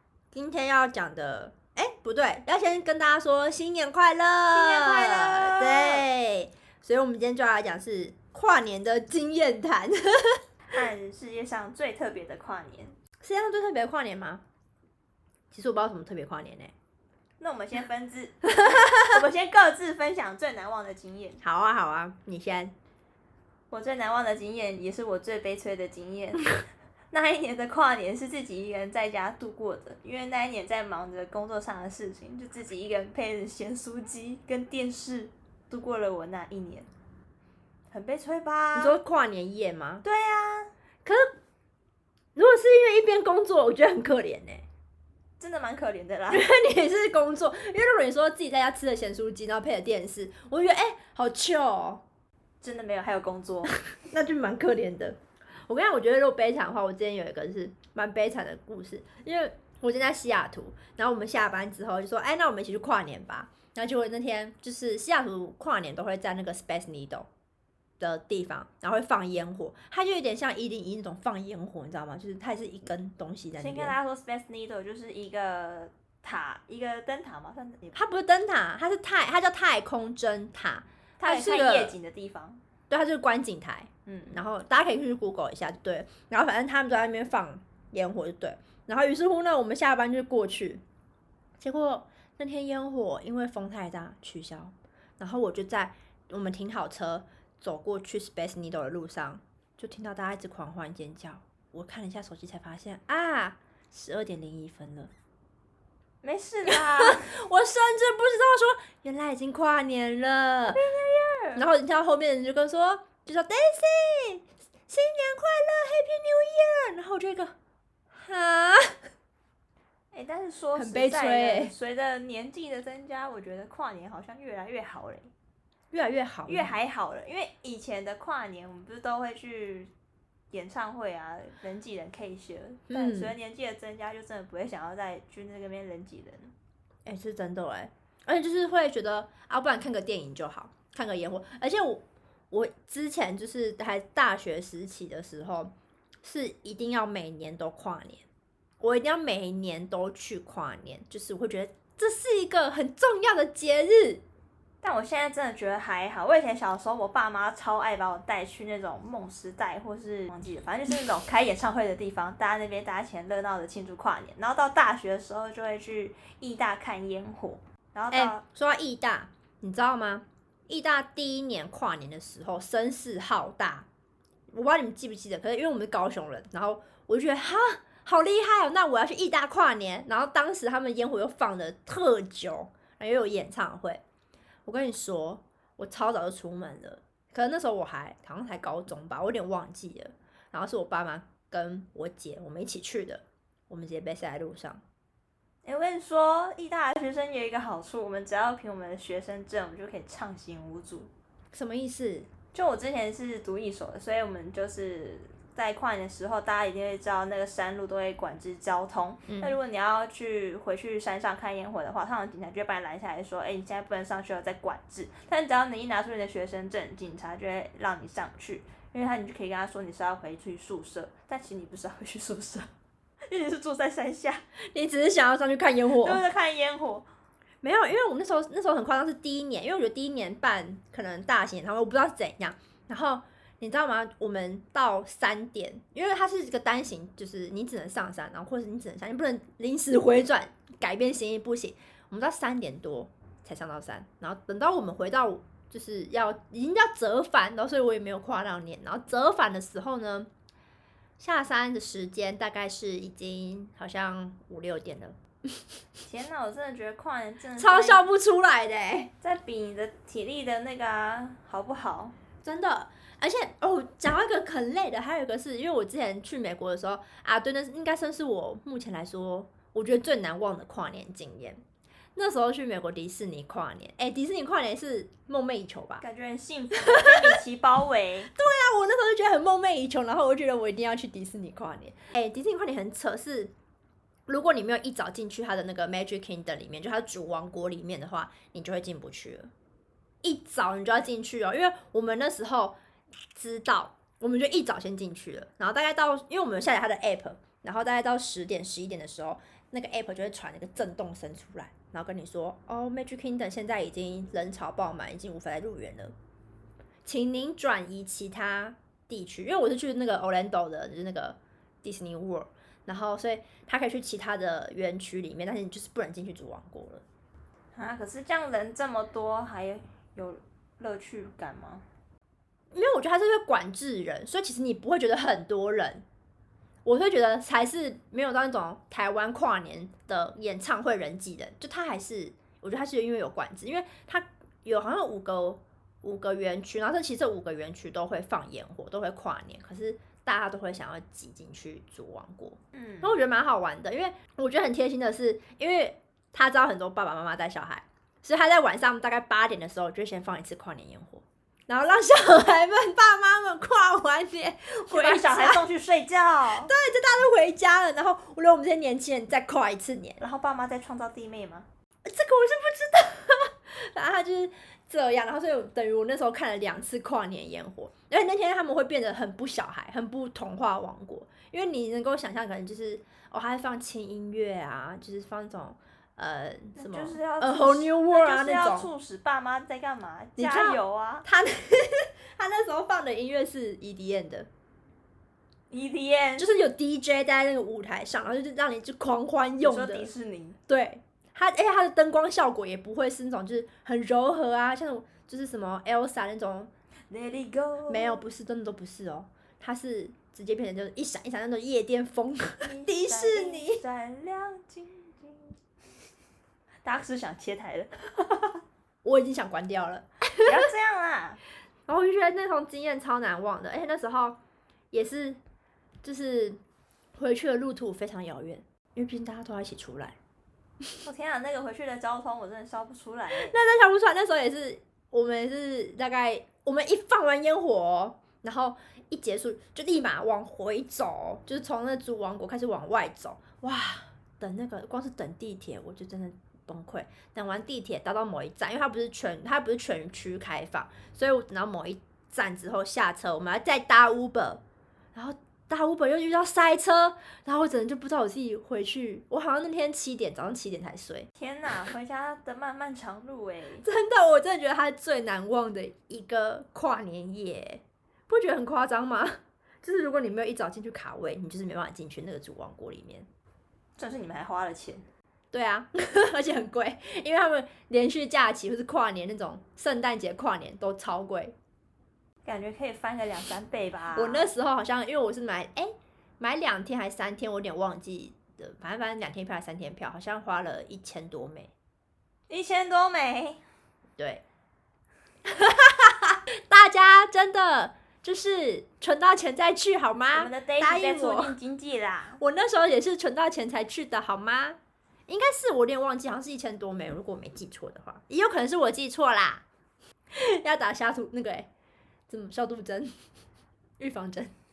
今天要讲的，哎、不对，要先跟大家说新年快乐，新年快乐对，所以我们今天就要来讲是跨年的经验谈。看世界上最特别的跨年。世界上最特别的跨年吗？其实我不知道什么特别跨年呢、那我们先分支，我们先各自分享最难忘的经验。好啊，好啊，你先。我最难忘的经验，也是我最悲催的经验。那一年的跨年是自己一个人在家度过的，因为那一年在忙着工作上的事情，就自己一个人配着咸酥鸡跟电视度过了我那一年，很悲催吧？你说跨年夜吗？对啊，可是如果是因为一边工作，我觉得很可怜呢、真的蛮可怜的啦。因为你是工作，因为如果你说自己在家吃的咸酥鸡，然后配着电视，我就觉得哎、好 chill 哦。真的没有，还有工作。那就蛮可怜的。我跟你讲，我觉得如果悲惨的话，我之前有一个是蛮悲惨的故事，因为我今天在西雅图，然后我们下班之后就说，哎，那我们一起去跨年吧。然后结果那天就是西雅图跨年都会在那个 Space Needle 的地方，然后会放烟火，它就有点像一零一那种放烟火，你知道吗？就是它也是一根东西在那边。先跟大家说，Space Needle 就是一个塔，一个灯塔嘛，算是它不是灯塔，它是太，它叫太空针塔，它是夜景的地方。对，它就是观景台。嗯，然后大家可以去 Google 一下，对。然后反正他们都在那边放烟火，就对。然后于是乎呢，我们下班就过去，结果那天烟火因为风太大取消，然后我就在我们停好车走过去 Space Needle 的路上，就听到大家一直狂欢尖叫。我看了一下手机，才发现啊，十二点零一分了。没事啦。我甚至不知道说，原来已经跨年了。然后你听到后面人就跟说，就说 Daisy，新年快乐，Happy New Year。然后这个，哈，哎、但是说很悲催随着年纪的增加，我觉得跨年好像越来越好嘞，越来越好，越还好了。因为以前的跨年，我们不是都会去演唱会啊，人挤人 K 学，但嗯随着年纪的增加，就真的不会想要再去那个边人挤人。哎、是真的哎，而且就是会觉得啊，不然看个电影就好，看个烟火。而且我我之前就是还大学时期的时候，是一定要每年都跨年，我一定要每年都去跨年，就是我会觉得这是一个很重要的节日。但我现在真的觉得还好。我以前小时候，我爸妈超爱把我带去那种梦时代，或是忘记了，反正就是那种开演唱会的地方，大家那边大家很热闹的庆祝跨年。然后到大学的时候，就会去艺大看烟火。然后哎、到、说到艺大，你知道吗？义大第一年跨年的时候声势浩大，我不知道你们记不记得，可是因为我们是高雄人，然后我就觉得哈好厉害哦，那我要去义大跨年。然后当时他们烟火又放的特久，然后又有演唱会。我跟你说，我超早就出门了，可能那时候我还好像才高中吧，我有点忘记了。然后是我爸妈跟我姐我们一起去的，我们直接被塞在路上。哎、我跟你说，艺大的学生有一个好处，我们只要凭我们的学生证，我们就可以畅行无阻。什么意思？就我之前是读一所的，所以我们就是在跨年的时候，大家一定会知道那个山路都会管制交通。嗯那如果你要去回去山上看烟火的话，通常警察就会把你拦下来说：“哎、你现在不能上去了，在管制。”但只要你一拿出你的学生证，警察就会让你上去，因为他你就可以跟他说你是要回去宿舍，但其实你不是要回去宿舍，因为你是住在山下，你只是想要上去看烟火？就是在看烟火。没有，因为我那时候那时候很夸张，是第一年，因为我觉得第一年办可能大型演唱会，我不知道是怎样。然后你知道吗？我们到三点，因为它是一个单行，就是你只能上山，然后或者是你只能下，你不能临时回转改变心意，不行。我们到三点多才上到山，然后等到我们回到就是要已经要折返了，所以我也没有跨到年。然后折返的时候呢，下山的时间大概是已经好像五六点了，天哪，我真的觉得跨年真的超笑不出来的、欸。在比你的体力的那个啊，好不好？真的，而且哦，讲到一个很累的，还有一个是因为我之前去美国的时候啊，对，那是应该算是我目前来说，我觉得最难忘的跨年经验。那时候去美国迪士尼跨年，哎、迪士尼跨年是梦寐以求吧？感觉很幸福，被米奇包围。对啊我那时候就觉得很梦寐以求，然后我就觉得我一定要去迪士尼跨年。哎、迪士尼跨年很扯，是如果你没有一早进去它的那个 Magic Kingdom 里面，就它的主王国里面的话，你就会进不去了。一早你就要进去哦，因为我们那时候知道我们就一早先进去了，然后大概到，因为我们有下载它的 app，然后大概到十点十一点的时候，那个 app 就会传一个震动声出来，然后跟你说，哦，Magic Kingdom 现在已经人潮爆满，已经无法再入园了，请您转移其他地区，因为我是去那个 Orlando 的，就是那个 Disney World，然后所以他可以去其他的园区里面，但是你就是不能进去主王国了。啊，可是这样人这么多，还有乐趣感吗？因为我觉得他是会管制人，所以其实你不会觉得很多人，我会觉得才是没有到那种台湾跨年的演唱会人挤人，就他还是我觉得他是因为有管制，因为他有好像五个五个园区，然后这其实这五个园区都会放烟火，都会跨年，可是大家都会想要挤进去煮王国，嗯然后我觉得蛮好玩的，因为我觉得很贴心的是，因为他知道很多爸爸妈妈带小孩，所以他在晚上大概八点的时候就先放一次跨年烟火。然后让小孩们、爸妈们跨完年回把小孩送去睡觉，对，就大家都回家了，然后我让我们这些年轻人再跨一次年，然后爸妈再创造弟妹吗？这个我是不知道。然后他就是这样，然后所以等于我那时候看了两次跨年烟火，而且那天他们会变得很不小孩，很不童话王国，因为你能够想象，可能就是哦，还会放轻音乐啊，就是放那种呃什么就是要 A Whole New World 啊就是要那种。促使爸妈在干嘛？加油啊他 他那时候放的音乐是 EDM 的，！EDM 就是有 DJ 在那个舞台上，然后就是让你就狂欢用的迪。士尼，对，它而且它的灯光效果也不会是那种就是很柔和啊，像那种就是什么 Elsa 那种，Let it go，没有，不是，真的都不是哦，它是直接变成就是一闪一闪那种夜店风。迪士尼闪亮晶晶。大家是想切台了？我已经想关掉了，不要这样啦！然后我就觉得那种经验超难忘的，而且那时候也是就是回去的路途非常遥远，因为毕竟大家都要一起出来。我天啊，那个回去的交通我真的笑不出来欸。那真想不出来，那时候也是我们也是大概我们一放完烟火哦、然后一结束就立马往回走，就是从那主王国开始往外走，哇！等那个光是等地铁我就真的崩溃。等完地铁搭到某一站，因为它不是全它不是全区开放，所以我等到某一站之后下车，我们要再搭 Uber，然后搭 Uber 又遇到塞车，然后我整个就不知道我自己回去，我好像那天七点早上七点才睡。天哪，回家的漫漫长路哎。真的，我真的觉得它是最难忘的一个跨年夜，不觉得很夸张吗？就是如果你没有一早进去卡位，你就是没办法进去那个主王国里面。但是你们还花了钱，对啊，而且很贵，因为他们连续假期或是跨年那种圣诞节跨年都超贵。感觉可以翻个两三倍吧。我那时候好像因为我是买哎、买两天还三天，我有点忘记的，反正反正两天票还是三天票，好像花了一千多美。一千多美，对，大家真的就是存到钱再去好我吗们？的答应我促进经济啦。我那时候也是存到钱才去的好吗？应该是我有点忘记，好像是一千多枚，如果我没记错的话，也有可能是我记错啦。要打消毒那个哎、怎么消毒针、预防针？